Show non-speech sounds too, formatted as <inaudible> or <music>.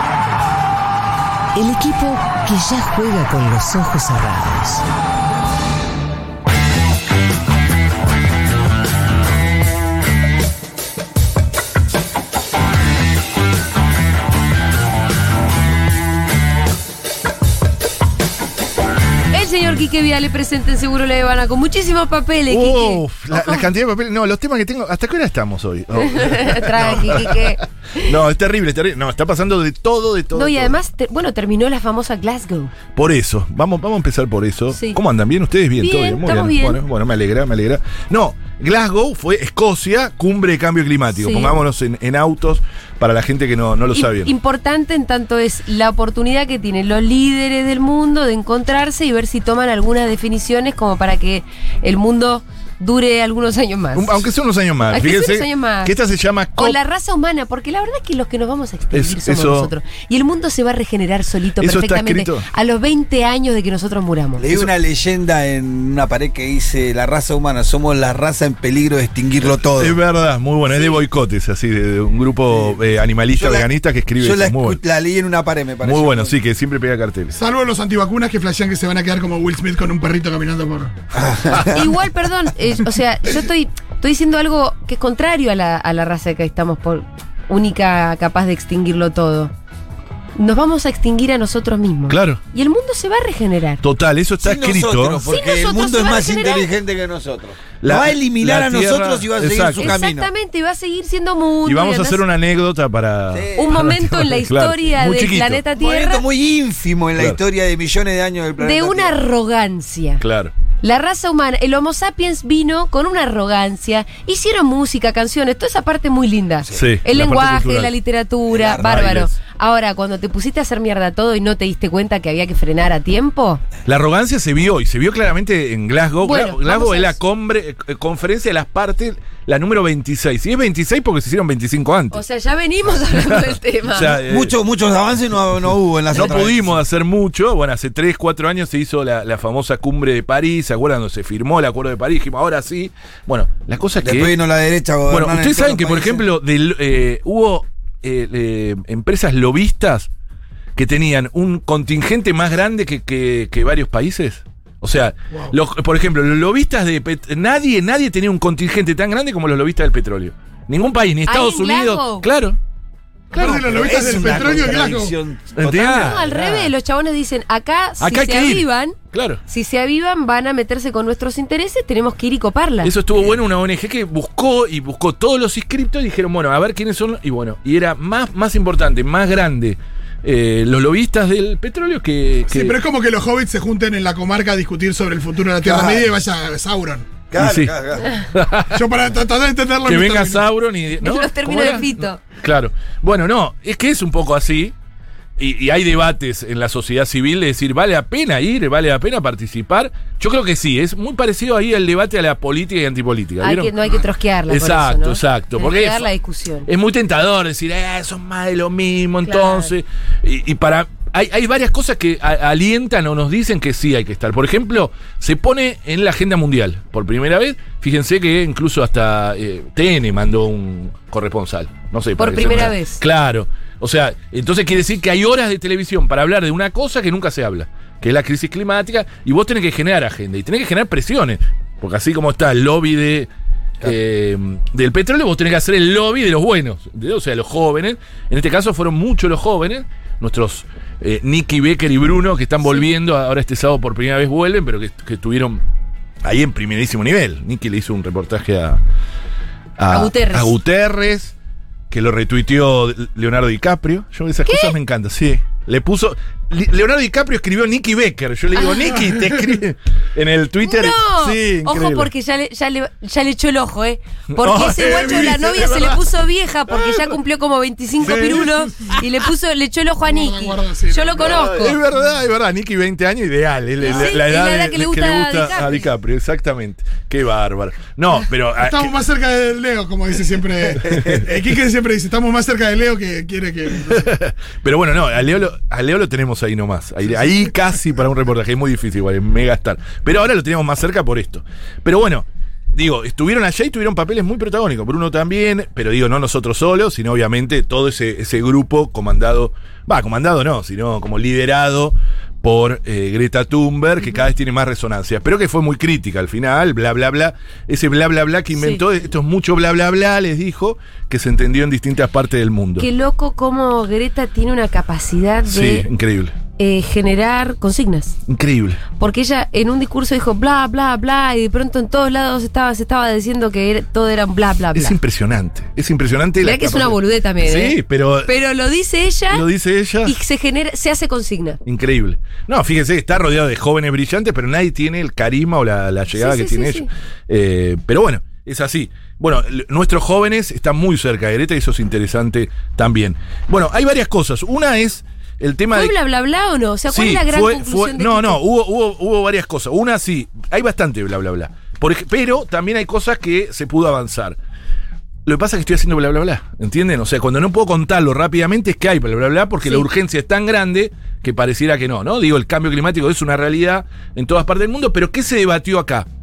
El equipo que ya juega con los ojos cerrados. El señor Quique Viale presente en Seguro La Habana con muchísimos papeles, Uf, la, la cantidad de papeles. No, los temas que tengo. ¿Hasta qué hora estamos hoy? <laughs> Oh. Quique. <laughs> Tranqui, Quique. No, es terrible, es terrible. No, está pasando de todo, de <laughs> todo. No, de y todo. además, te- bueno, terminó la famosa Glasgow. Por eso, vamos, vamos a empezar por eso. Sí. ¿Cómo andan? ¿Bien ustedes? Bien, Bien, todo bien. Muy estamos bien. Bueno, bueno, me alegra, me alegra. No, Glasgow fue Escocia, cumbre de cambio climático. Sí. Pongámonos en, en autos para la gente que no, no lo Im- sabe. bien. Importante en tanto es la oportunidad que tienen los líderes del mundo de encontrarse y ver si toman algunas definiciones como para que el mundo dure algunos años más. Un- Aunque son unos años más. Aunque sea Fíjense unos años más. que esta se llama o COP. la raza humana, porque la verdad es que los que nos vamos a extinguir Es- somos eso- nosotros. Y el mundo se va a regenerar solito Eso está perfectamente escrito. a los 20 años de que nosotros muramos. Leí una leyenda en una pared que dice, la raza humana, somos la raza en peligro de extinguirlo todo. Es verdad, muy bueno. Es de boicotes, así, de, de un grupo eh, animalista Yo la- veganista que escribe Yo eso. la, muy escu- bueno. la leí en una pared, me parece. Muy bueno, sí, que siempre pega carteles. Salvo los antivacunas que flashean que se van a quedar como Will Smith con un perrito caminando por. <laughs> Igual, perdón, eh, o sea, yo estoy, estoy diciendo algo que es contrario a la, a la raza que estamos por única capaz de extinguirlo todo. Nos vamos a extinguir a nosotros mismos. Claro. Y el mundo se va a regenerar. Total, eso está Sin escrito. nosotros, Sin porque nosotros el se mundo es va a más generar- inteligente que nosotros. La- Lo va a eliminar la a tierra- nosotros y va a seguir exacto. su camino. Exactamente, y va a seguir siendo mundo. Y vamos a andás- hacer una anécdota para. Sí. un para- <laughs> momento en la claro, historia muy del chiquito. planeta Un movimiento Tierra muy ínfimo en la Claro. historia de millones de años del planeta. de una Tierra. arrogancia. Claro. La raza humana, el Homo sapiens vino con una arrogancia, hicieron música, canciones, toda esa parte muy linda. Sí, el la parte lenguaje, cultural. la literatura, Bailes. bárbaro. Ahora, cuando te pusiste a hacer mierda todo y no te diste cuenta que había que frenar a tiempo, La arrogancia se vio y se vio claramente en Glasgow. Bueno, Gla- Glasgow vamos a es la eso. combre- eh, conferencia de las partes, la número 26. Y es 26 porque se hicieron 25 antes. o sea, ya <laughs> venimos hablando del tema. O sea, eh, Muchos, muchos avances no, no hubo en las no otras veces. pudimos hacer mucho. Bueno, hace 3, 4 años se hizo la, la famosa cumbre de París. ¿Se acuerdan cuando se firmó el acuerdo de París? Dijimos, ahora sí. Bueno, la cosa es que. Después vino la derecha a gobernar Bueno, en ustedes todos saben los que, por países. ejemplo, del- eh, hubo eh, eh, empresas lobistas que tenían un contingente más grande que, que- que varios países. O sea, los- por ejemplo, los lobistas de pet- nadie, nadie tenía un contingente tan grande como los lobistas del petróleo. Ningún país, ni Estados en Unidos. Glasgow? Claro. Claro, los Pero es lobistas del una petróleo y Glasgow. contradicción ¿Entendés? total. No, al revés, los chabones dicen, acá si ah, Acá hay se que ir. avivan, Claro. si se avivan van a meterse con nuestros intereses, tenemos que ir y coparla. Eso estuvo bueno, una ONG que buscó y buscó todos los inscriptos y dijeron, bueno, a ver quiénes son. Y bueno, y era más, más importante, más grande eh, los lobistas del petróleo que. que Sí, pero es como que los hobbits se junten en la comarca a discutir sobre el futuro de la Tierra Claro. Media y vaya Sauron. Claro, Y sí. claro, claro. Yo para tratar de entenderlo. que no venga termino. Sauron y. ¿no? <laughs> los términos ¿Cómo era? de Fito. Claro. Bueno, no, es que es un poco así. Y, y hay debates en la sociedad civil de decir, ¿vale la pena ir? ¿Vale la pena participar? Yo creo que sí, es muy parecido ahí al debate a la política y antipolítica. Hay ¿vieron? que, no hay que trosquearla. por eso, Exacto, ¿no? exacto, Tenés porque que es- dar la discusión. Es muy tentador decir, eh, son más de lo mismo, Claro. entonces. Y, y para. Hay, hay varias cosas que a- alientan o nos dicen que sí hay que estar. Por ejemplo, se pone en la agenda mundial por primera vez. Fíjense que incluso hasta eh, TN mandó un corresponsal. No sé. Por para que primera se- vez. Claro. O sea, entonces quiere decir que hay horas de televisión para hablar de una cosa que nunca se habla, que es la crisis climática, y vos tenés que generar agenda y tenés que generar presiones. Porque así como está el lobby de, eh, del petróleo, vos tenés que hacer el lobby de los buenos, de- o sea, los jóvenes. En este caso fueron muchos los jóvenes, nuestros eh, Nicky Becker y Bruno, que están volviendo, ahora este sábado por primera vez vuelven, pero que, que estuvieron ahí en primerísimo nivel. Nicky le hizo un reportaje a, A Guterres. a Guterres, que lo retuiteó Leonardo DiCaprio. Yo esas cosas me encantan, sí. Le puso. Li- Leonardo DiCaprio escribió Nicky Becker. Yo le digo, Nicky, <laughs> te escribe en el Twitter. Ah. No, Sí, ojo increíble. porque ya le, ya, le, ya le echó el ojo, ¿eh? <laughs> Porque No, ese eh, guacho, la viviste, novia de se le verdad. puso vieja porque ya cumplió como 25 Sí. <laughs> pirulos y le puso le echó el ojo a Guarda, Nicky. guarda, sí, Yo lo no, Es conozco. verdad, es verdad. Nicky, 20 años, ideal. Es la, Sí, la es la edad, edad de- que le gusta a DiCaprio. a DiCaprio, exactamente. Qué bárbaro. No, pero. ah, Estamos más cerca de Leo, como dice siempre. eh, Quique siempre dice, estamos más cerca de Leo que <laughs> quiere que. Pero bueno, no, a Leo, lo, a Leo lo tenemos ahí nomás. Ahí, ahí casi para un reportaje. Es muy difícil, igual, es mega estar. Pero ahora lo tenemos más cerca por esto. Pero bueno, digo, estuvieron allá y tuvieron papeles muy protagónicos. Bruno también, pero digo, no nosotros solos, sino obviamente todo ese, ese grupo comandado, va, comandado no, sino como liderado por eh, Greta Thunberg, que cada vez tiene más resonancia, pero que fue muy crítica al final, bla, bla, bla. Ese bla, bla, bla que inventó, esto es mucho bla, bla, bla, les dijo, que se entendió en distintas partes del mundo. Qué loco como Greta tiene una capacidad de Sí, increíble, eh, generar consignas. increíble. Porque ella en un discurso dijo bla, bla, bla, y de pronto en todos lados estaba, se estaba diciendo que era- todo era un bla, bla, bla. Es impresionante, es impresionante. Mirá la que es capacidad- una boludez también. Sí, ¿eh? pero, Pero lo dice ella lo dice ella. y se genera, se hace consigna. Increíble. No, fíjense, está rodeado de jóvenes brillantes, pero nadie tiene el carisma o la, la llegada Sí, que sí, tiene sí, ella. Eh, pero bueno, es así. Bueno, l- nuestros jóvenes están muy cerca de Greta y eso es interesante también. Bueno, hay varias cosas. Una es el tema ¿Fue de. bla, bla, bla o no? O sea, ¿cuál Sí, es la gran fue- conclusión fue- de no, que- no, hubo, hubo, hubo varias cosas. Una sí, hay bastante bla, bla, bla. Por ej- pero también hay cosas que se pudo avanzar. Lo que pasa es que estoy haciendo bla, bla, bla. ¿Entienden? O sea, cuando no puedo contarlo rápidamente es que hay bla, bla, bla, porque Sí. la urgencia es tan grande que pareciera que no, ¿no? Digo, el cambio climático es una realidad en todas partes del mundo, pero ¿qué se debatió acá?